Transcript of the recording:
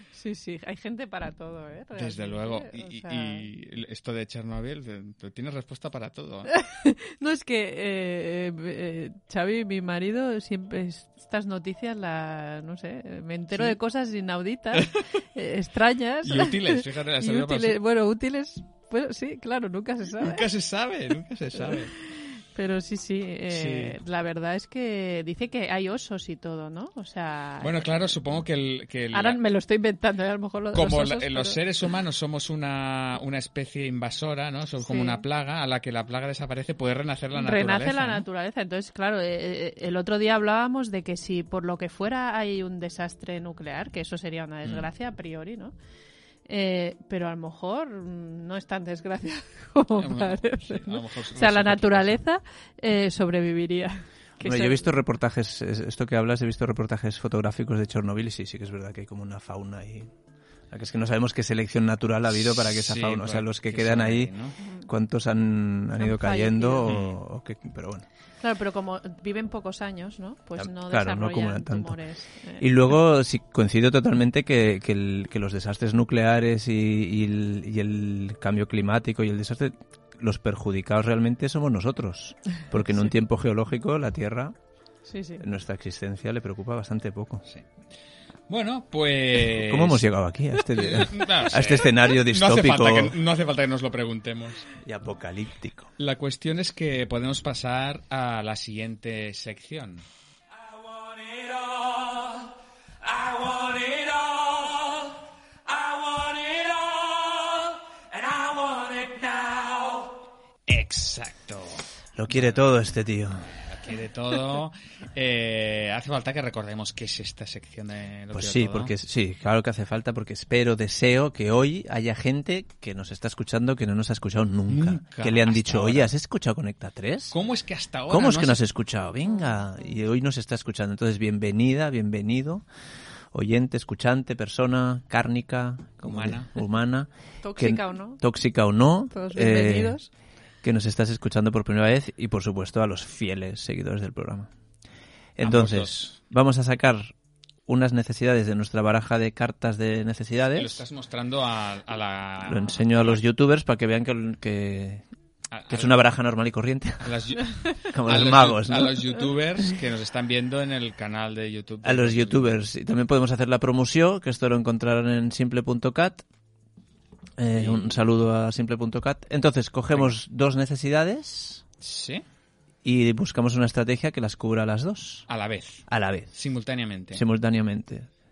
Sí, sí, hay gente para todo, ¿eh? Desde Realmente, luego. o Y, sea, y esto de Chernobyl, tienes respuesta para todo. ¿eh? No, es que eh, eh, Xavi, mi marido, siempre es- estas noticias, la, no sé, me entero Sí. de cosas inauditas, eh, extrañas. Y útiles, fíjate, las Y útiles, bueno, útiles, bueno, sí, claro, nunca se sabe. Nunca se sabe, nunca se sabe. Pero sí, sí, eh, Sí. la verdad es que dice que hay osos y todo, ¿no? O sea, Bueno, claro, supongo que el... Que el- ahora me lo estoy inventando, ¿eh? a lo mejor lo como los, la- osos, los pero- seres humanos somos una, una especie invasora, ¿no? Somos como una plaga, a la que la plaga desaparece puede renacer la naturaleza. Renace la ¿no? naturaleza. Entonces, claro, eh, eh, el otro día hablábamos de que si por lo que fuera hay un desastre nuclear, que eso sería Mm. una desgracia a priori, ¿no? Eh, pero a lo mejor mm, no es tan desgracia como lo mejor, parece. sí, a lo ¿no? mejor O sea, la naturaleza eh, sobreviviría. Que Bueno, yo he visto reportajes, es- esto que hablas, he visto reportajes fotográficos de Chernobyl y sí, sí que es verdad que hay como una fauna ahí. Que es que no sabemos qué selección natural ha habido para que esa Sí, fauna, o sea, pues, los que que quedan ahí, ahí, ¿no? cuántos han, han ido cayendo o, o qué- pero bueno. Claro, pero como viven pocos años, ¿no? Pues no claro, no desarrollan acumulan tanto. tumores. eh. Y luego sí coincido totalmente que, que, el- que los desastres nucleares y, y el, y el cambio climático y el desastre, los perjudicados realmente somos nosotros. Porque en un tiempo geológico la Tierra, Sí, sí. nuestra existencia le preocupa bastante poco. Sí. Bueno, pues... ¿Cómo hemos llegado aquí a este, No a este escenario No hace, distópico falta que, no hace falta que nos lo preguntemos. y apocalíptico? La cuestión es que podemos pasar a la siguiente sección. Exacto. Lo quiere todo este tío. De todo. Eh, hace falta que recordemos qué es esta sección de lo Pues sí, Todo. porque sí, claro que hace falta, porque espero, deseo que hoy haya gente que nos está escuchando que no nos ha escuchado nunca. Nunca, que le han dicho, ahora. oye, ¿has escuchado Conecta 3? ¿Cómo es que hasta ahora ¿Cómo es que no no has escuchado? Venga, y hoy nos está escuchando. Entonces, bienvenida, bienvenido, oyente, escuchante, persona, cárnica, Humana. Tóxica que- o no. Tóxica o no. Todos eh, bienvenidos. Que nos estás escuchando por primera vez y, por supuesto, a los fieles seguidores del programa. Entonces, vamos a sacar unas necesidades de nuestra baraja de cartas de necesidades. Lo estás mostrando a, a la... Lo enseño a los youtubers para que vean que, que, a- que es una baraja normal y corriente. a las Como los los magos, ¿no? A los youtubers que nos están viendo en el canal de YouTube. A los youtubers. Y también podemos hacer la promoción, que esto lo encontrarán en simple.cat. Eh, Un saludo a simple.cat. Entonces, cogemos dos necesidades Sí, y buscamos una estrategia que las cubra a las dos. a la vez, A la vez, simultáneamente. simultáneamente.